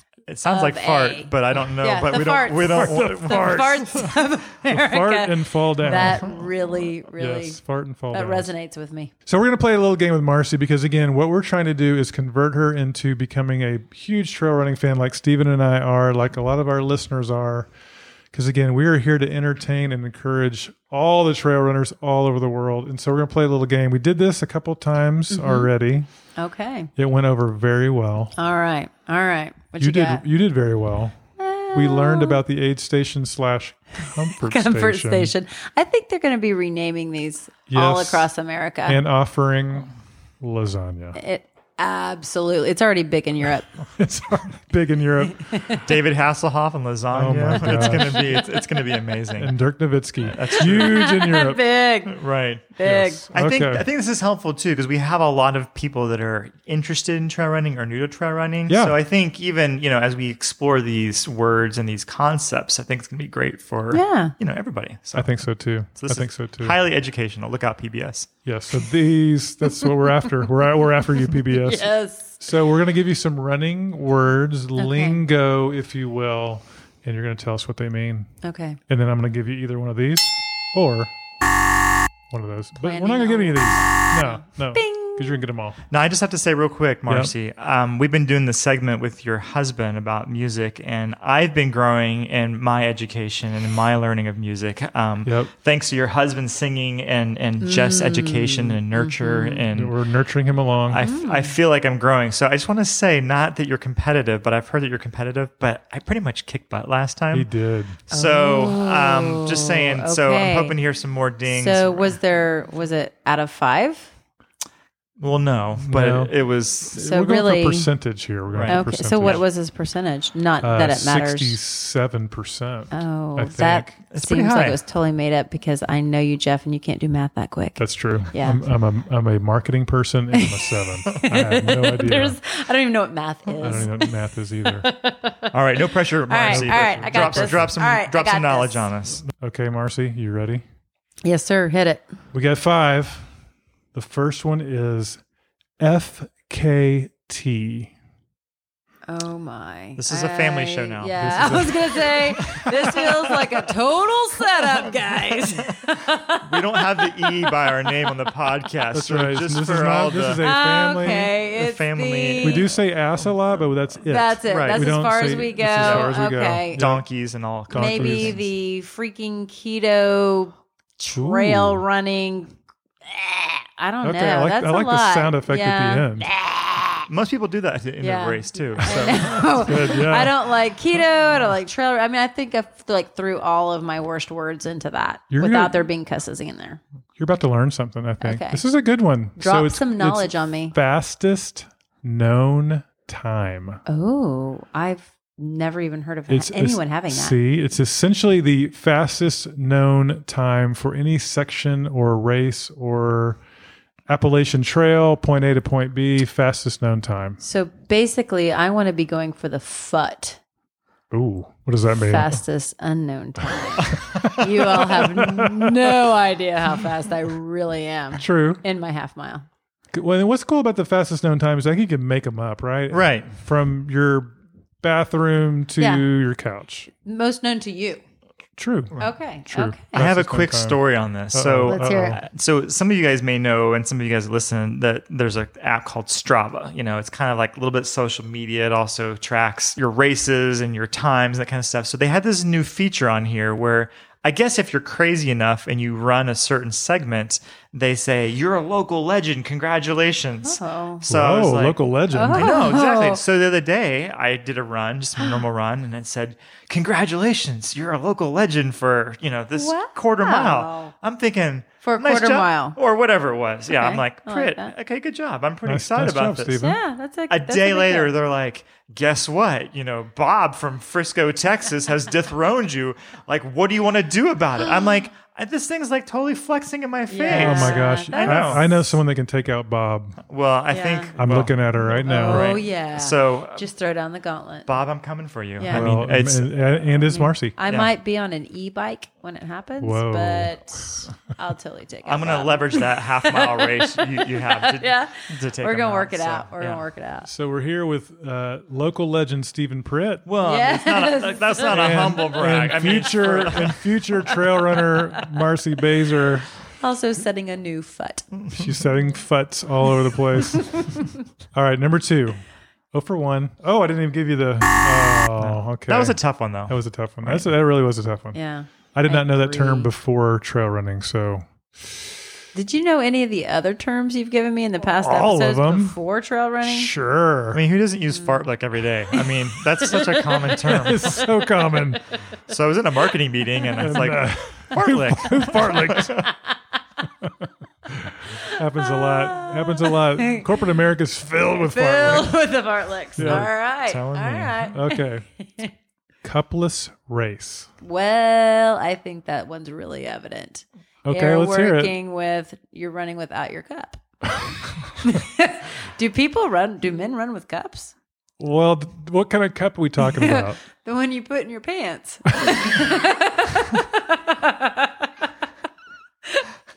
It sounds like Of A. fart, but I don't know. Yeah, but the we don't. farts. We don't. want The farts of America. Fart and fall down. uh, that really, really yes, fart and fall that down. resonates with me. So we're going to play a little game with Marcy because again, what we're trying to do is convert her into becoming a huge trail running fan like Steven and I are, like a lot of our listeners are. Because again, we are here to entertain and encourage all the trail runners all over the world. And so we're going to play a little game. We did this a couple times Mm-hmm. already. Okay. It went over very well. All right. All right. What you, You did got? you did very well. We learned about the aid station slash comfort, Comfort station. I think they're going to be renaming these all Yes. across America. and offering lasagna. it absolutely. It's already big in Europe. It's already big in Europe. David Hasselhoff and lasagna. Oh my it's gosh. gonna be. It's, it's gonna be amazing. and Dirk Nowitzki. That's huge in Europe. big. Right. Big. I think Okay. I think this is helpful too because we have a lot of people that are interested in trail running or new to trail running. Yeah. So I think even you know as we explore these words and these concepts, I think it's going to be great for Yeah. you know everybody. So, I think so too. so I this think is so too. Highly educational. Look out, PBS. yeah. So these, that's what we're after. We're we're after you, PBS. Yes. So we're gonna give you some running words, lingo, if you will, and you're gonna tell us what they mean. Okay. And then I'm gonna give you either one of these or one of those. But we're Planning not gonna give on- you these. No, no, because you're gonna get them all. Now, I just have to say real quick, Marcy, um, we've been doing this segment with your husband about music, and I've been growing in my education and in my learning of music. Um, Yep. Thanks to your husband singing and, and Jeff's education and nurture. And We're nurturing him along. I, f- Mm. I feel like I'm growing. So I just want to say, not that you're competitive, but I've heard that you're competitive, but I pretty much kicked butt last time. he did. So um, just saying. So I'm Oh, okay. hoping to hear some more dings. So was there was it out of five? Well, no, but No. It, it was So we're going really- for percentage here. We're going Right. for Okay. percentage. Uh, So what was his percentage? Not that it matters. Sixty-seven percent. oh, I think. that It's pretty seems high. like it was totally made up because I know you, Jeff, and you can't do math that quick. That's true. Yeah. I'm, I'm a I'm a marketing person and I'm a seven. I have no idea. There's, I don't even know what math I don't is. even know what math is either. all right. No pressure, right, Marcy. all right, I got drop, this. Drop some, All right, I drop some got knowledge this. on us. Okay, Marcy, you ready? Yes, sir. Hit it. We got five. The first one is FKT. Oh my! This is a family show now. Yeah, I was gonna say this feels like a total setup, guys. We don't have the E by our name on the podcast. That's so right. Just this is for all not. the, This is a family. okay, the it's family- The, We do say ass a lot, but that's it. That's it. Right. That's We as don't far say- as we go. that's as far as we go. okay. donkeys and all. kinds of Maybe things. the freaking keto trail Ooh. running. Eh, I don't Okay, know. I like, That's I a like the lot. sound effect at the Yeah. end. most people do that at the end of Yeah. the race too. I So know. Good, yeah. I don't like keto. I don't like trail. I mean, I think I like threw all of my worst words into that You're without gonna- there being cusses in there. You're about to learn something, I think. Okay. This is a good one. Drop it's- some it's knowledge on me. Fastest known time. Oh, I've never even heard of It's anyone it's- having that. See, it's essentially the fastest known time for any section or race or Appalachian Trail, point A to point B, fastest known time. So basically, I want to be going for the FUT, Ooh, what does that mean? fastest unknown time. you all have no idea how fast I really am True. in my half mile. Well, and what's cool about the fastest known time is I think you can make them up, right? Right. From your bathroom to Yeah. your couch. Most known to you. True. Okay. True. Okay. I have a Fastest known quick time. story on this. Uh-oh, So uh, Let's hear it. uh-oh. so some of you guys may know and some of you guys listen that there's an app called strava you know it's kind of like a little bit social media it also tracks your races and your times that kind of stuff so they had this new feature on here where i guess if you're crazy enough and you run a certain segment they say you're a local legend congratulations Oh. so I was Whoa, like- local legend. Oh. I know Oh. exactly. So the other day, I did a run, just a normal run, and it said, "Congratulations, you're a local legend for you know this Wow. quarter mile." I'm thinking For a "Nice quarter job," mile. or whatever it was. Yeah, Okay. I'm like, I like "Prit, that. okay, good job. I'm pretty Nice- excited nice about job, this." Steven. Yeah, that's a, A that's day big later, deal. they're like, "Guess what? You know, Bob from Frisco, Texas, has dethroned you. Like, what do you want to do about it?" I'm like, I- "This thing's like totally flexing in my face." Oh my Yeah, gosh. I, that's- I know someone that can take out Bob. Well, I Yeah. think I'm well, looking at her right now. Oh Right. yeah. So, uh, just throw down the gauntlet. Bob, I'm coming for you. Yeah. I Well, mean, it's and, and is Marcy. I Yeah. might be on an e-bike when it happens, Whoa. but I'll totally take it. I'm gonna Bob. leverage that half mile race you, you have to, Yeah. to take. We're them gonna work it so, out. We're yeah. gonna work it out. So we're here with uh, local legend Stephen Pritt. Well, Yes. that's not a, that's not a humble and brag. I mean, future and future trail runner Marcy Baser. Also setting a new foot. Mm-hmm. She's setting futs all over the place. all right, number two. Oh for one. Oh, I didn't even give you the. Oh, okay. that was a tough one though. that was a tough one. That's that really was a tough one. Yeah. I did not know that term agree. before trail running. So Did you know any of the other terms you've given me in the past All of episodes them. before trail running? sure, I mean, who doesn't Mm. use fart like every day? I mean, that's such a common term. it's so common. So I was in a marketing meeting and it's like uh, fart lick. fartlek. happens a lot. Happens a lot. Corporate America's filled with fartlek. Filled with the fartlicks. Yeah. All right. All Telling me. Uh. right. Okay. Cupless race. Well, I think that one's really evident. Okay, You're let's hear it. working with you're running without your cup. do people run do men run with cups? Well, th- what kind of cup are we talking about? The one you put in your pants.